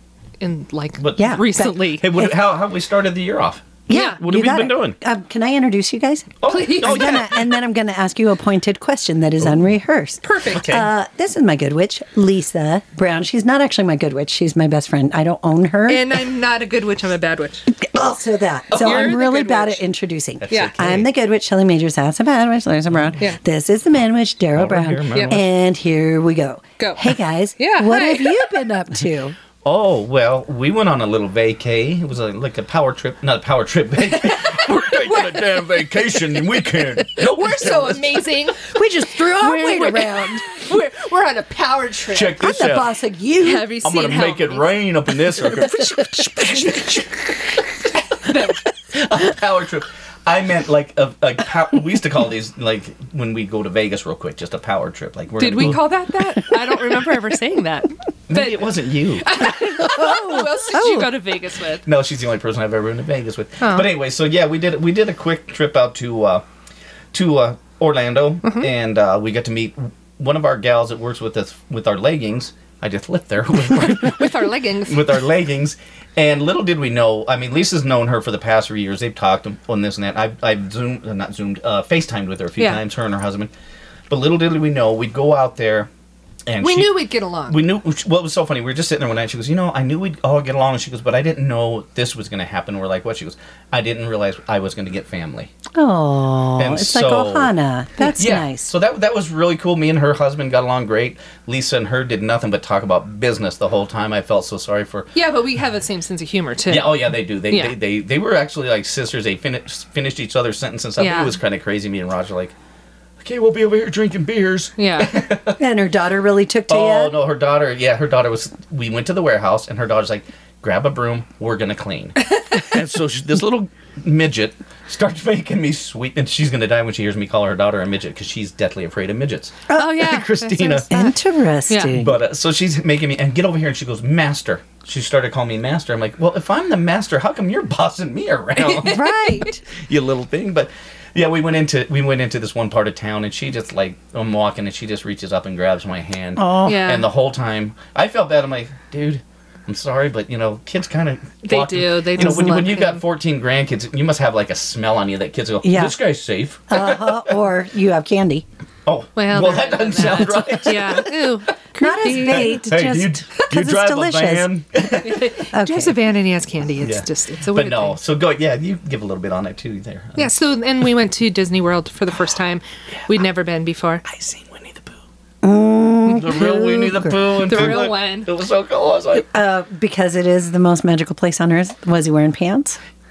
in like But- Yeah. recently. Hey, what, how how we started the year off? yeah. What have You we got been it. doing? Um, can I introduce you guys? Oh, Please. oh I'm gonna- yeah. Oh. and then I'm going to ask you a pointed question that is unrehearsed. Perfect. Okay. Uh, this is my good witch, Lisa Brown. She's not actually my good witch. She's my best friend. I don't own her. And I'm not a good witch, I'm a bad witch. also that. So You're I'm the really good bad witch. at introducing. Yeah. okay. I'm the good witch, Shelley Majors. That's the bad witch, Lisa Brown. Yeah. This is the man witch, Daryl Brown. here, man Yeah. witch. And here we go. Go. Hey guys. Yeah, What hi. have you been up to? Oh well, we went on a little vacay. It was a, like a power trip, not a power trip. Vacay. We're taking a damn vacation and weekend. No, We're so amazing. We just threw our We're- weight we're- Oh, around. We're, we're on a power trip. check I'm this the out. boss of you. Have you I'm seen gonna how make it rain up in this. power trip. I meant like a, a pow- we used to call these like when we go to Vegas real quick, just a power trip. Like we're Did gonna we go- call that that? I don't remember ever saying that. Maybe it wasn't you. Who Oh, else did you go to Vegas with? no, she's the only person I've ever been to Vegas with. But anyway, so yeah, we did we did a quick trip out to uh, to uh, Orlando, Mm-hmm. and uh, we got to meet one of our gals that works with us with our leggings. I just flipped there. With our leggings. with our leggings. And little did we know, I mean, Lisa's known her for the past three years. They've talked on this and that. I've, I've zoomed, uh, not zoomed, uh, FaceTimed with her a few Yeah. times, her and her husband. But little did we know, we'd go out there And We she- knew we'd get along. we knew what was so funny. We were just sitting there one night. She goes, "You know, I knew we'd all get along." She goes, "But I didn't know this was going to happen." We're like, "What?" She goes, "I didn't realize I was going to get family." Oh, And it's so- like Ohana. That's yeah. nice. So that that was really cool. Me and her husband got along great. Lisa and her did nothing but talk about business the whole time. I felt so sorry for. yeah, but we have the same sense of humor too. Yeah, oh yeah, they do. They Yeah. they, they, they were actually like sisters. They finished finished each other's sentences. I Yeah. It was kind of crazy. Me and Roger like, okay, we'll be over here drinking beers. yeah. and her daughter really took to Oh you. no, her daughter. Yeah, her daughter was. We went to the warehouse, and her daughter's like, "Grab a broom, we're gonna clean." and so she, this little midget starts making me sweep, and she's gonna die when she hears me call her daughter a midget because she's deathly afraid of midgets. Oh yeah, Christina. That's- that's- Ah. Interesting. But uh, so she's making me and get over here, and she goes, "Master." She started calling me master. I'm like, "Well, if I'm the master, how come you're bossing me around?" Right. you little thing. But yeah, we went into we went into this one part of town, and she just like I'm walking, and she just reaches up and grabs my hand. Oh, Yeah. And the whole time, I felt bad. I'm like, dude, I'm sorry, but you know, kids kind of They do. They you just know when, you- when love you've got him. 14 grandkids, you must have like a smell on you that kids go, Yeah. this guy's safe. uh-huh. or you have candy. oh, Well, well, they're that doesn't not sound right. yeah. Ooh, Not as creepy. bait, just because it's delicious. Okay. Drives a van and he has candy. It's Yeah. just it's a but weird no, thing. so go. Yeah, you give a little bit on it too there. Yeah. So and we went to Disney World for the first time. We'd never been before. I seen Winnie the Pooh. Mm, the real Winnie the Pooh. And The Pooh real Look. one. It was so cool. I was like, Uh, because it is the most magical place on earth. Was he wearing pants?